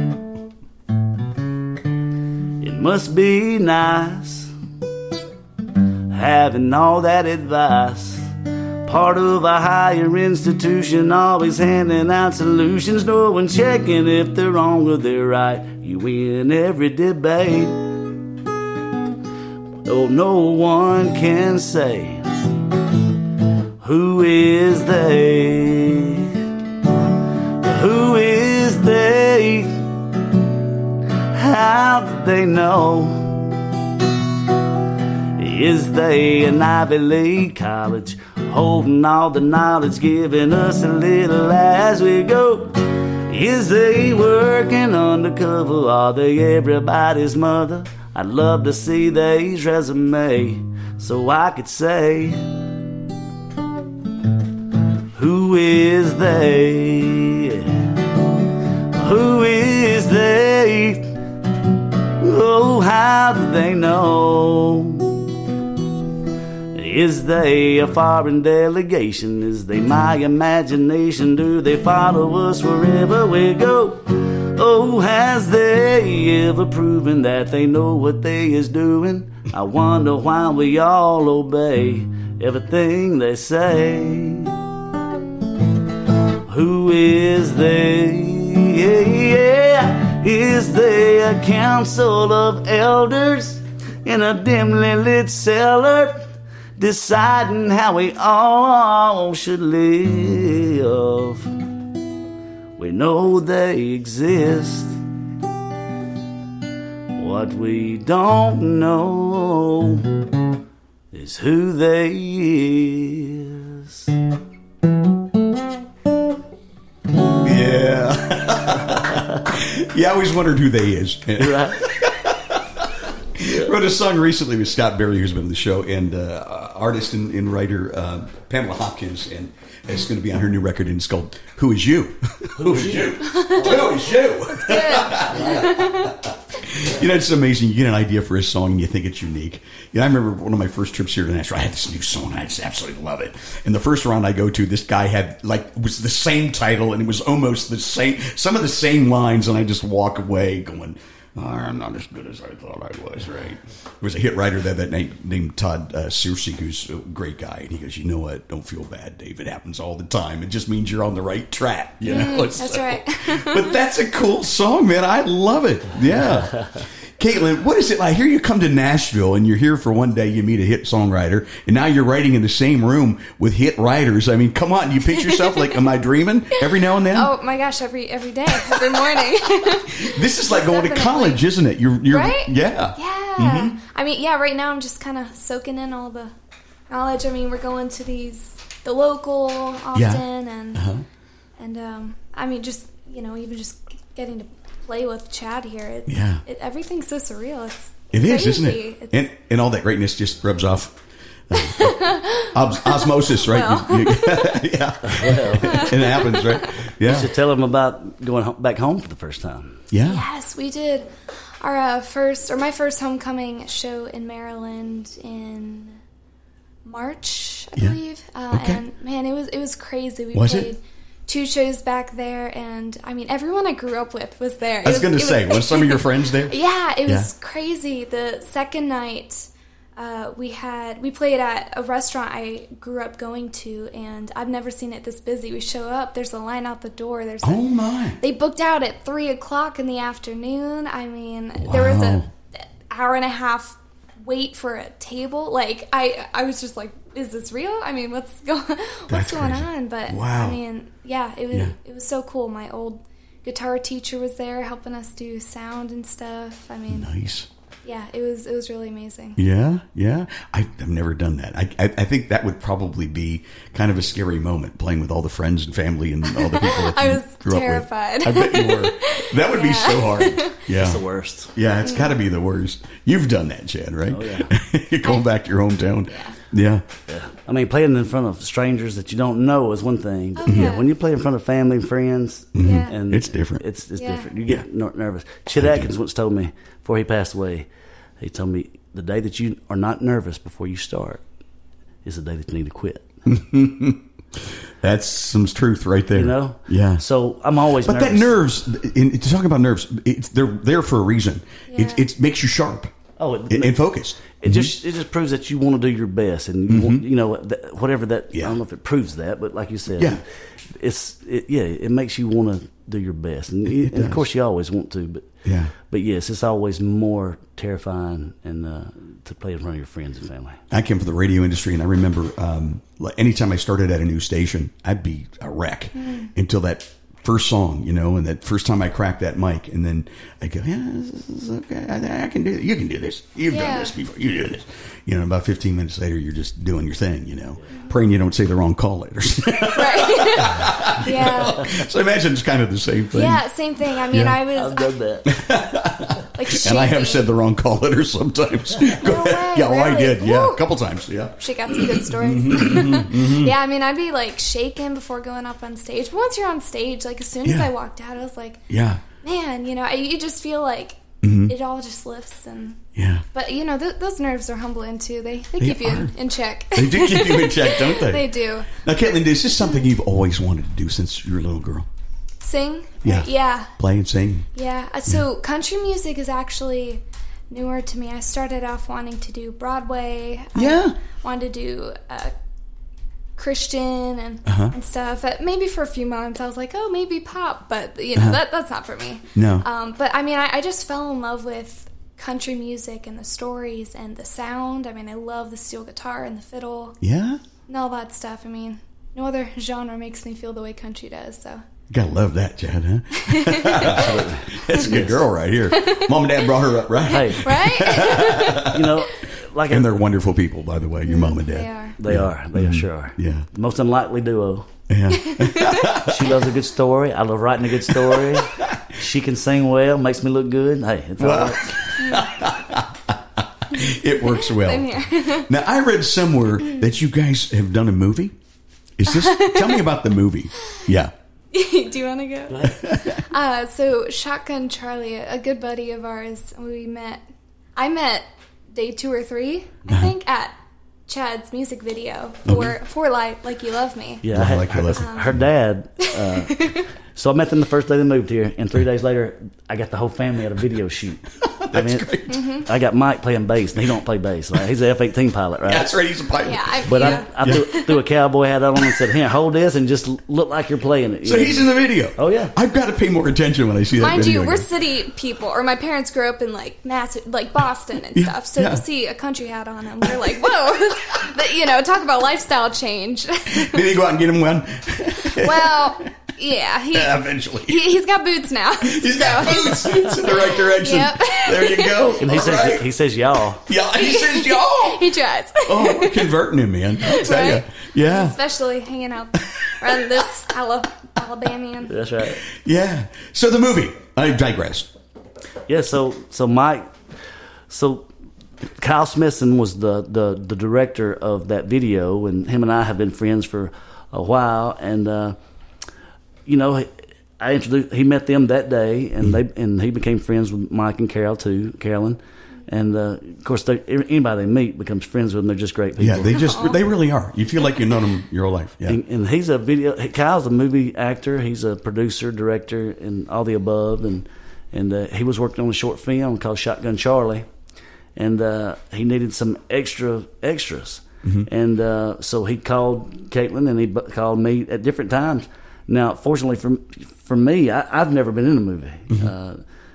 It must be nice having all that advice. Part of a higher institution, always handing out solutions. No one checking if they're wrong or they're right. You win every debate. Oh, no one can say who is they. Who is they? How did they know? Is they an Ivy League college holding all the knowledge, giving us a little as we go? Is they working undercover? Are they everybody's mother? I'd love to see they's resume so I could say, Who is they? Who is they? Oh, how do they know? Is they a foreign delegation? Is they my imagination? Do they follow us wherever we go? Oh, has they ever proven that they know what they is doing? I wonder why we all obey everything they say. Who is they? Yeah, is they a council of elders in a dimly lit cellar? deciding how we all should live. We know they exist. What we don't know is who they is. Yeah. yeah, I always wondered who they is. Right? Wrote a song recently with Scott Berry, who's been on the show, and uh, artist and, and writer uh, Pamela Hopkins, and it's going to be on her new record, and it's called "Who Is You." Who is you? Who is you? you know, it's amazing. You get an idea for a song and you think it's unique. You know, I remember one of my first trips here to Nashville. I had this new song, and I just absolutely love it. And the first round I go to, this guy had like was the same title, and it was almost the same, some of the same lines, and I just walk away going. "Oh, I'm not as good as I thought I was, right? There was a hit writer there that named, named Todd uh, Searcy, who's a great guy, and he goes, "You know what? Don't feel bad, Dave. It happens all the time. It just means you're on the right track, you know." that's right. but that's a cool song, man. I love it. Yeah. Caitlin, what is it like? Here you come to Nashville and you're here for one day, you meet a hit songwriter, and now you're writing in the same room with hit writers. I mean, come on, you picture yourself like, am I dreaming every now and then? Oh my gosh, every every day, every morning. this is like going to college, isn't it? You're, you're Right? Yeah. yeah. Mm-hmm. I mean, yeah. Right now, I'm just kind of soaking in all the knowledge. I mean, we're going to these the local often, Yeah. and Uh-huh. and um, I mean, just you know, even just getting to play with Chad here. It's, Yeah. it, everything's so surreal. It's It is, crazy. isn't it? It's, And and all that greatness just rubs off. uh, os- osmosis, right? You- you- yeah, it happens, right? Yeah. You Yeah, should tell them about going ho- back home for the first time. yeah. Yes, we did our uh, first or my first homecoming show in Maryland in March, I Yeah. believe. Uh, Okay. And man, it was it was crazy. We Was it? Two shows back there, and I mean, everyone I grew up with was there. I was going to say, was some of your friends there? Yeah, it was Yeah. crazy. The second night, uh, we had we played at a restaurant I grew up going to, and I've never seen it this busy. We show up, there's a line out the door. There's a- Oh my! they booked out at three o'clock in the afternoon. I mean, there was Wow. a hour and a half wait for a table. Like I, I was just like, is this real? I mean, what's going, what's That's going crazy. on? But Wow. I mean, yeah, it was Yeah. it was so cool. My old guitar teacher was there helping us do sound and stuff. I mean, Nice. Yeah, it was it was really amazing. Yeah, yeah. I, I've never done that. I, I, I think that would probably be kind of a scary moment, playing with all the friends and family and all the people that I you was grew up terrified. with. I bet you were. That would be so hard. Yeah, It's the worst. Yeah, it's got to be the worst. You've done that, Chad, right? Oh, yeah. You're going back to your hometown. Yeah. Yeah. I mean, playing in front of strangers that you don't know is one thing. But oh, yeah. When you play in front of family and friends, mm-hmm. Yeah. and It's different. It's, it's Yeah. different. You get ner- nervous. Chet Atkins once told me before he passed away. He told me the day that you are not nervous before you start is the day that you need to quit. That's some truth right there. You know. Yeah. So I'm always. But that nerves, in, to talk about nerves, it's, they're there for a reason. It, it makes you sharp Oh, it, and, and focused. It just it just proves that you want to do your best, and you, want, you know that, whatever that. Mm-hmm. Yeah. I don't know if it proves that, but like you said, Yeah. it's it, yeah, it makes you want to do your best, and, you- and of course you always want to, but Yeah. but yes, it's always more terrifying and uh, to play in front of your friends and family. I came from the radio industry, and I remember um, anytime I started at a new station, I'd be a wreck until that first song, you know, and that first time I cracked that mic, and then I go, yeah, this is okay. I, I can do. It. You can do this. You've done this before. You do this. You know, about 15 minutes later, you're just doing your thing. You know, praying you don't say the wrong call letters. Right? yeah. so I imagine it's kind of the same thing. Yeah, same thing. I mean, Yeah. I was I've done that. like And I have said the wrong call letters sometimes. Go No ahead. way, Yeah, well, I did. Yeah, Woo. a couple times. Yeah. She got some good stories. Mm-hmm, Yeah, I mean, I'd be like shaking before going up on stage. But once you're on stage, like as soon as I walked out, I was like, Yeah. man, you know, I, you just feel like Mm-hmm. it all just lifts. And Yeah. but you know, th- those nerves are humbling too. They they, They keep you in, in check. They do keep you in check, don't they? they do. Now, Caitlin, is this something you've always wanted to do since you were a little girl? Sing. Yeah. Yeah. Play and sing? Yeah. Uh, So country music is actually newer to me. I started off wanting to do Broadway. I Yeah. wanted to do uh, Christian and Uh-huh. and stuff. Uh, maybe for a few months, I was like, oh, maybe pop, but you know Uh-huh. that that's not for me. No. Um, but I mean, I, I just fell in love with country music and the stories and the sound. I mean, I love the steel guitar and the fiddle Yeah? and all that stuff. I mean, no other genre makes me feel the way country does. So. You gotta love that, Chad, huh? That's a good girl right here. Mom and Dad brought her up, right? Hey, Right? you know, like And I, they're wonderful people, by the way, your mom and dad. they are. they are, they mm-hmm. sure are. Yeah. The most unlikely duo. Oh. Yeah. She loves a good story. I love writing a good story. She can sing well, makes me look good. Hey, it's all Well, right. it works well. Same here. Now, I read somewhere that you guys have done a movie. Is this? tell me about the movie. Yeah. Do you want to go? uh, so Shotgun Charlie, a good buddy of ours, we met. I met day two or three, I Uh-huh. think, at Chad's music video for for lie like you love me. Yeah, I I had- like your lesson. her dad. Uh, so I met them the first day they moved here, and three days later, I got the whole family at a video shoot. I mean, Mm-hmm. I got Mike playing bass, and he don't play bass. Right? He's an F eighteen pilot, right? That's right. He's a pilot. Yeah, I, But yeah. I, I threw, threw a cowboy hat on him and said, "Here, hold this, and just look like you're playing it." So he's in the video. Oh, yeah. I've got to pay more attention when I see that Mind video. you, we're city people, or my parents grew up in like mass, like Boston and Yeah, stuff. So yeah. to see a country hat on him, we're like, whoa! But, you know, talk about lifestyle change. Did he go out and get him one? well, Yeah, he, Eventually. he he's got boots now. He's got boots. It's in the right direction. Yep. There you go. And he All says right. he says y'all. yeah, he says y'all. he tries. Oh, we're converting him, man. I'll tell Right. you. Yeah, Especially hanging out around this Ala- Alabamian. That's right. yeah. So the movie. I digress. Yeah, so so Mike, so Kyle Smithson was the, the the director of that video, and him and I have been friends for a while, and uh, you know, I introduced. He met them that day, and they and he became friends with Mike and Carol too, Carolyn, and uh, of course, they, anybody they meet becomes friends with them. They're just great people. Yeah, they just they really are. You feel like you've known them your whole life. Yeah. And, and he's a video. Kyle's a movie actor. He's a producer, director, and all the above. And and uh, he was working on a short film called Shotgun Charlie, and uh, he needed some extra extras. And uh, so he called Caitlin, and he called me at different times. Now, fortunately for for me, I, I've never been in a movie. Uh,